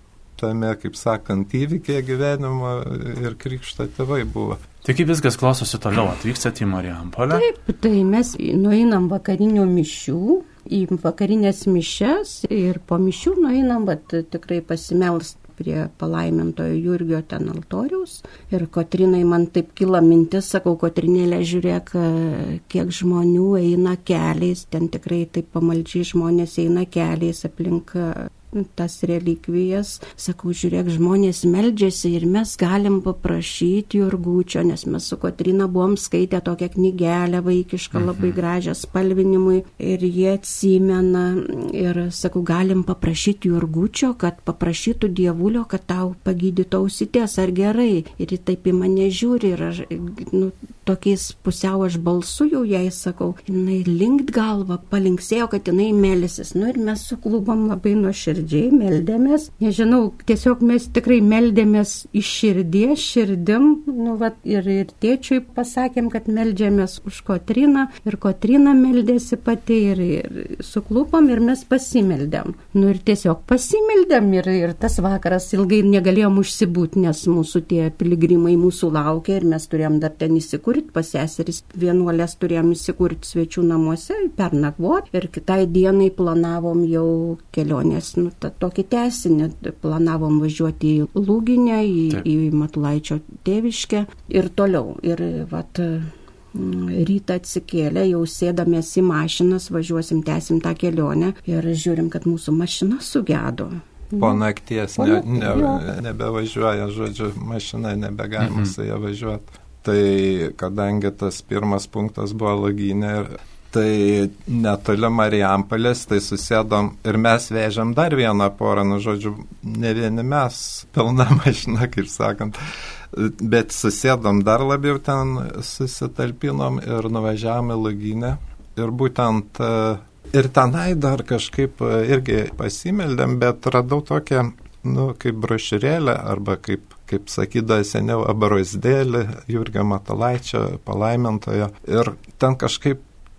tame, kaip sakant, įvykėje gyvenimo ir krikšto tėvai buvo. Tai kaip viskas klostosi toliau, atvykstate į Marijampolę? Taip, tai mes nueinam vakarinių mišių, į vakarinės mišes ir po mišių nueinam, bet tikrai pasimelst prie palaimintojo Jurgio ten altoriaus. Ir Kotrinai man taip kila mintis, sakau, Kotrinėlė, žiūrėk, kiek žmonių eina keliais, ten tikrai taip pamaldžiai žmonės eina keliais aplink tas relikvijas. Sakau, žiūrėk, žmonės meldžiasi ir mes galim paprašyti Jurgučio, nes mes su Kotrina buvom skaitę tokią knygelę vaikišką, mhm. labai gražią spalvinimui ir jie atsimena ir sakau, galim paprašyti Jurgučio, kad paprašytų dievulio, kad tau pagydytų ausitės, ar gerai. Ir ji taip į mane žiūri ir aš, nu, tokiais pusiau aš balsu jau jai sakau, jinai linkt galvą, palinksėjo, kad jinai melisis. Nu ir mes suklubom labai nuoširdžiai, meldėmės. Nežinau, tiesiog mes tikrai meldėmės iš širdies, širdim. Nu, vat, ir, ir tėčiui pasakėm, kad meldžiamės už Kotriną. Ir Kotrina meldėsi pati ir, ir suklupom ir mes pasimeldėm. Nu ir tiesiog pasimeldėm ir, ir tas vakaras ilgai negalėjom užsibūti, nes mūsų tie piligrimai mūsų laukia ir mes turėjom dar ten įsikurti įsikurti, pas seseris vienuolės turėjom įsikurti svečių namuose, pernakvoti ir kitai dienai planavom jau kelionės, nu, tą tokį tesinį, planavom važiuoti į Lūginę, į, Taip. į Matulaičio tėviškę ir toliau. Ir, vat, rytą atsikėlę, jau sėdamės į mašinas, važiuosim, tęsim tą kelionę ir žiūrim, kad mūsų mašina sugedo. Po nakties ne, ne, nebevažiuoja, žodžiu, mašina nebegalima mhm. su ją važiuoti. Tai kadangi tas pirmas punktas buvo laginė, tai netoli Marijampolės, tai susėdom ir mes vežėm dar vieną porą, nu žodžiu, ne vieni mes, pilna mašina, kaip sakant, bet susėdom dar labiau ten, susitalpinom ir nuvažiavome laginę. Ir būtent ir tenai dar kažkaip irgi pasimeldėm, bet radau tokią, nu, kaip brošiurėlę arba kaip kaip sakydavo seniau, abarosdėlį Jurgio Matalaičio palaimintojo. Ir ten kažkaip